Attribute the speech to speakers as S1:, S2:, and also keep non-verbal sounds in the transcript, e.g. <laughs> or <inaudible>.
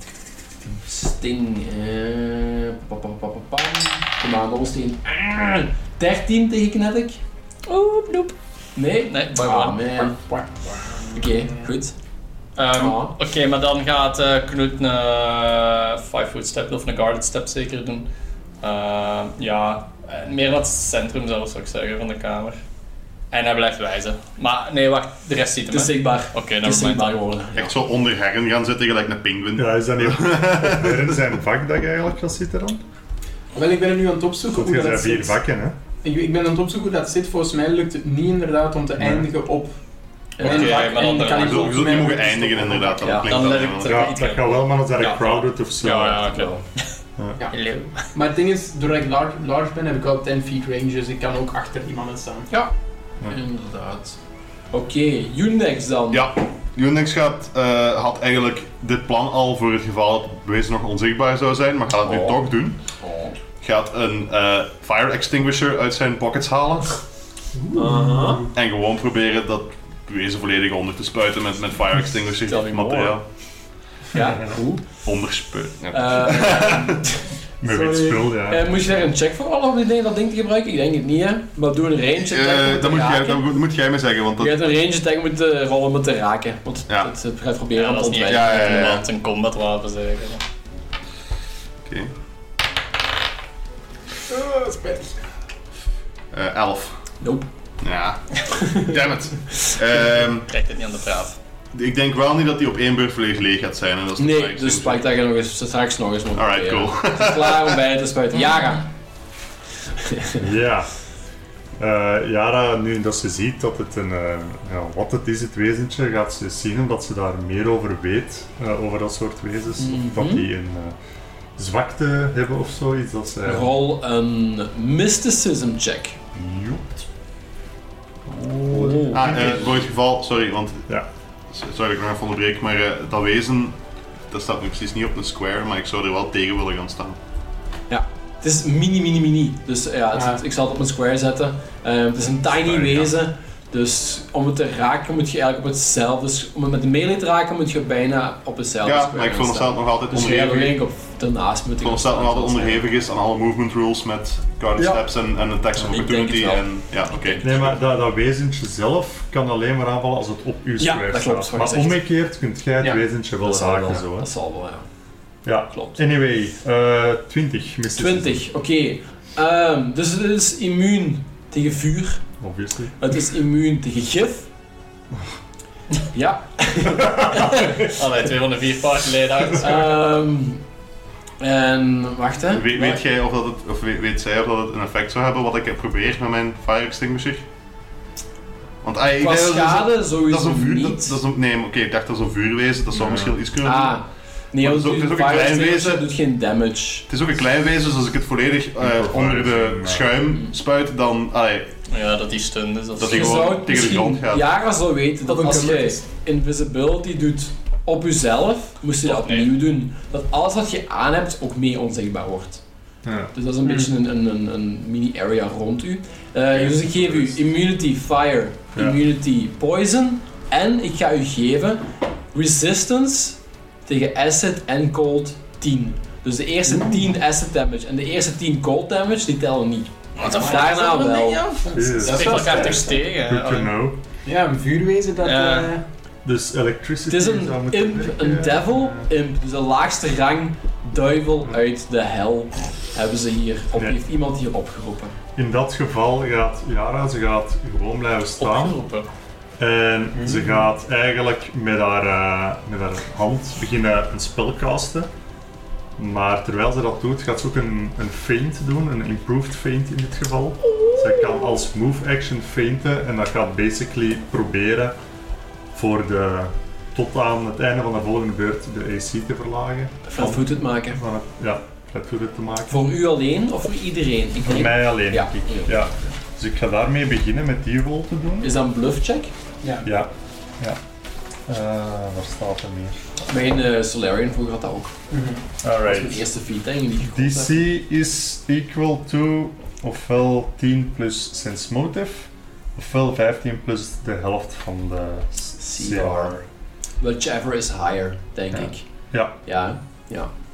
S1: Sting. eh, pa, pa, pa, pa, pam. Kom aan, rolsteen. Ah, 13 tegen Kinetic?
S2: Oeh, noep.
S1: Nee?
S2: Nee, by
S1: Ah,
S2: one.
S1: man. Oké, goed.
S2: Ehm,
S1: Ah.
S2: Oké, maar dan gaat eh, Knut een 5-foot step of een guarded step zeker doen. Ehm, ja, eh, meer naar het centrum zelfs zou ik zeggen van de kamer. En hij blijft wijzen. Maar nee, wacht, de rest ziet
S1: Het
S2: hem.
S1: is
S2: hè?
S1: zichtbaar.
S2: Oké,
S1: Het is
S2: nevermind.
S1: zichtbaar geworden. Ja.
S3: Echt zo onder herren gaan zitten, gelijk een pinguïn.
S4: Ja, is dat <laughs> niet Er is zijn vak dat je eigenlijk gaat zitten dan?
S5: Wel, ik ben er nu aan het opzoeken
S4: Want
S5: hoe
S4: je
S5: dat
S4: hebt vier
S5: zit.
S4: vakken, hè?
S5: Ik, ik ben aan het opzoeken hoe dat zit. Volgens mij lukt het niet inderdaad om te
S4: Nee.
S5: eindigen op
S1: En
S2: Oké,
S5: vak
S2: maar dan-
S5: en kan
S3: Je
S5: ik
S3: zult, je
S5: volgens
S3: zult
S5: mij
S3: niet mogen
S5: moeten
S3: eindigen,
S5: stoppen.
S3: inderdaad. Dat
S1: Ja,
S3: klinkt
S2: dan
S3: dan
S2: leg ik
S3: helemaal.
S2: het
S4: Ja, dat gaat wel, maar als dat
S2: Ja.
S4: crowded of zo.
S2: Ja, ja, oké.
S1: wel.
S2: Hallo.
S5: Maar het ding is, doordat ik large, large ben, heb ik al 10 feet range, dus ik kan ook achter die mannen staan.
S1: Inderdaad. Oké, Yundex dan.
S3: Ja, Unix gaat, eh, had eigenlijk dit plan al voor het geval dat het bewezen nog onzichtbaar zou zijn, maar gaat het nu
S1: Oh.
S3: toch doen.
S1: Oh.
S3: Gaat een eh, fire extinguisher uit zijn pockets halen
S1: Aha.
S3: en gewoon proberen dat bewezen volledig onder te spuiten met, met fire
S1: <laughs>
S3: extinguisher
S1: Stel je eh,
S3: materiaal.
S1: Ja, cool.
S3: Onderspuiten. Ja.
S1: Ehm,
S4: Met wit
S1: Sorry.
S4: spul, ja.
S1: Eh, moet je daar een check voor rollen om die ding, dat ding te gebruiken? Ik denk het niet, hè? Maar doe een range attack. om
S3: Eh,
S1: het te
S3: dat, moet jij,
S1: raken.
S3: dat moet- moet jij me zeggen, want
S1: Je
S3: dat...
S1: hebt een range attack moeten rollen om het te raken. Want
S3: Ja.
S1: het eh, gaat proberen
S2: Ja,
S1: om te
S2: dat is niet echt
S1: ontwijken.
S3: Ja, ja, ja, ja.
S2: een- een combat wapen zeker.
S3: Oké.
S5: Oh, spijtig.
S3: Eh, elf.
S1: Nope.
S3: Ja. Damn it. Ehm,
S2: Trekt het niet aan de praat.
S3: ik denk wel niet dat die op één beurt volledig leeg gaat zijn. En dat is het
S1: Nee,
S3: belangrijkste.
S1: dus spike daar nog eens, straks nog eens. moeten
S3: Alright,
S1: proberen.
S3: cool.
S1: Het is klaar om bij te
S3: <laughs>
S1: spuiten. Jara.
S4: Ja. Eh Yara, nu dat ze ziet dat het een, eh, ja, wat het is, het wezentje, gaat ze zien omdat ze daar meer over weet, eh, over dat soort wezens. Of dat
S1: Mhm.
S4: die een eh, zwakte hebben of zoiets. Dat ze...
S1: Rol een mysticism check.
S4: Joept.
S1: Oh.
S3: Ah, eh, voor het geval, sorry, want.
S4: Ja.
S3: S- Sorry dat ik nog even onderbreek, maar eh, dat wezen. Dat staat nu precies niet op een square, maar ik zou er wel tegen willen gaan staan.
S1: Het is mini, mini, mini. Dus ja, het-
S5: Ah.
S1: het- ik zal het op een square zetten. Eh, het is een tiny
S4: Tiny, ja.
S1: wezen. Dus om het te raken moet je eigenlijk op hetzelfde... s- Om het met de melee te raken moet je bijna op hetzelfde
S3: ja,
S1: square
S3: maar ik
S1: gaan staan.
S3: veronderstel dat het nog altijd
S1: Dus je hebt
S3: onderhevig, ik
S1: eigenlijk op daarnaast moeten
S3: veronderstel dat het nog altijd onderhevig is aan alle movement rules met guarded
S1: Ja.
S3: steps en, en attacks of
S1: Ik denk het
S3: opportunity.
S1: wel.
S3: En, ja, oké.
S4: Nee, maar dat, dat wezentje zelf kan alleen maar aanvallen als het op uw
S1: Ja,
S4: square
S1: dat klopt, wat
S4: staat. Maar
S1: je zegt.
S4: omgekeerd kunt jij het
S1: Ja.
S4: wezentje wel
S1: Dat zal
S4: raken.
S1: wel,
S4: zo, hè.
S1: dat zal wel, ja.
S4: Ja.
S1: Klopt.
S4: Anyway, eh 20 mysticism.
S1: 20, oké. Ehm, dus het is immuun tegen vuur.
S4: Obviously.
S1: Het is immuun tegen gif. <laughs> Ja,
S2: Allee, 204 partleden uit.
S1: ehm, en wacht hè.
S3: Weet, weet jij of, dat het, of weet, weet zij of dat het een effect zou hebben wat ik heb geprobeerd met mijn fire extinguisher? Want ah, ik
S1: Qua
S3: denk dat dat-
S1: schade
S3: dat is
S1: sowieso
S3: een vuur. Dat,
S1: niet.
S3: dat is een, nee, maar oké, ik dacht dat is een vuurwezen, dat zou
S4: Ja.
S3: misschien wel iets kunnen doen.
S1: ah, nee,
S3: Maar
S1: want
S3: het is ook- het is ook een
S1: fire
S3: klein
S1: extinguisher
S3: wezen.
S1: doet geen damage.
S3: Het is ook een klein wezen, dus als ik het volledig eh,
S4: Ja,
S3: onder de
S4: maar-
S3: schuim spuit, dan. Allee,
S2: Ja, dat die stun dus. Dat,
S3: Dat
S2: is
S3: die
S1: Je
S3: gewoon
S1: zou
S3: tegen de
S1: misschien
S3: grond gaat.
S1: Jaren zou weten dat
S5: Dat een
S1: als
S5: cover
S1: je
S5: is.
S1: invisibility doet op jezelf, moest je dat
S2: Of nee.
S1: opnieuw doen. Dat alles wat je aan hebt ook mee onzichtbaar wordt.
S4: Ja.
S1: Dus dat is een
S5: Hmm.
S1: beetje een, een, een, een mini-area rond u. Eh, dus ik geef u immunity fire,
S4: Ja.
S1: immunity poison. En ik ga u geven resistance tegen acid en cold 10. Dus de eerste 10 acid damage en de eerste 10 cold damage, die tellen niet.
S2: Wat
S1: de fuck is dat voor een ding,
S4: Jezus.
S2: Dat
S5: wel
S2: spreekt elkaar
S5: sterk.
S2: dus
S1: Eh,
S4: Good to
S2: tegen.
S4: know.
S5: Ja, een vuurwezen dat...
S2: Ja.
S5: eh,
S4: Dus
S1: Het
S4: electricity
S1: is een
S4: zou moeten
S1: imp,
S4: werken.
S1: een devil imp. Dus de laagste rang duivel uit de hel hebben ze hier, op,
S4: Nee.
S1: heeft iemand hier opgeroepen.
S4: In dat geval gaat Yara, ze gaat gewoon blijven staan.
S2: Opgeroepen.
S4: En
S1: Hmm.
S4: ze gaat eigenlijk met haar, eh, met haar hand beginnen een spel casten. Maar terwijl ze dat doet, gaat ze ook een, een feint doen, een improved feint in dit geval. Zij kan als move action feinten en dat gaat basically proberen voor de, tot aan het einde van de volgende beurt de AC te verlagen.
S1: Flatfooted maken.
S4: Van het, ja, flatfooted te maken.
S1: Voor u alleen of voor iedereen? Ik
S4: Voor
S1: neem-
S4: mij alleen,
S1: Ja.
S4: denk ik. Ja. Dus ik ga daarmee beginnen met die rol te doen.
S1: Is dat een bluffcheck?
S5: ja.
S4: Ja. ja. Eh waar staat er meer?
S1: Mijn eh, Solarian vroeger had dat ook.
S5: Mhm.
S1: Dat was
S4: Alright.
S1: mijn eerste feeding die ik gekocht
S4: DC
S1: heb.
S4: is equal to ofwel 10 plus sense motive, ofwel 15 plus de helft van de s-
S1: CR.
S4: CR.
S1: Whichever is higher, denk
S4: Ja.
S1: ik.
S4: Ja.
S1: Ja,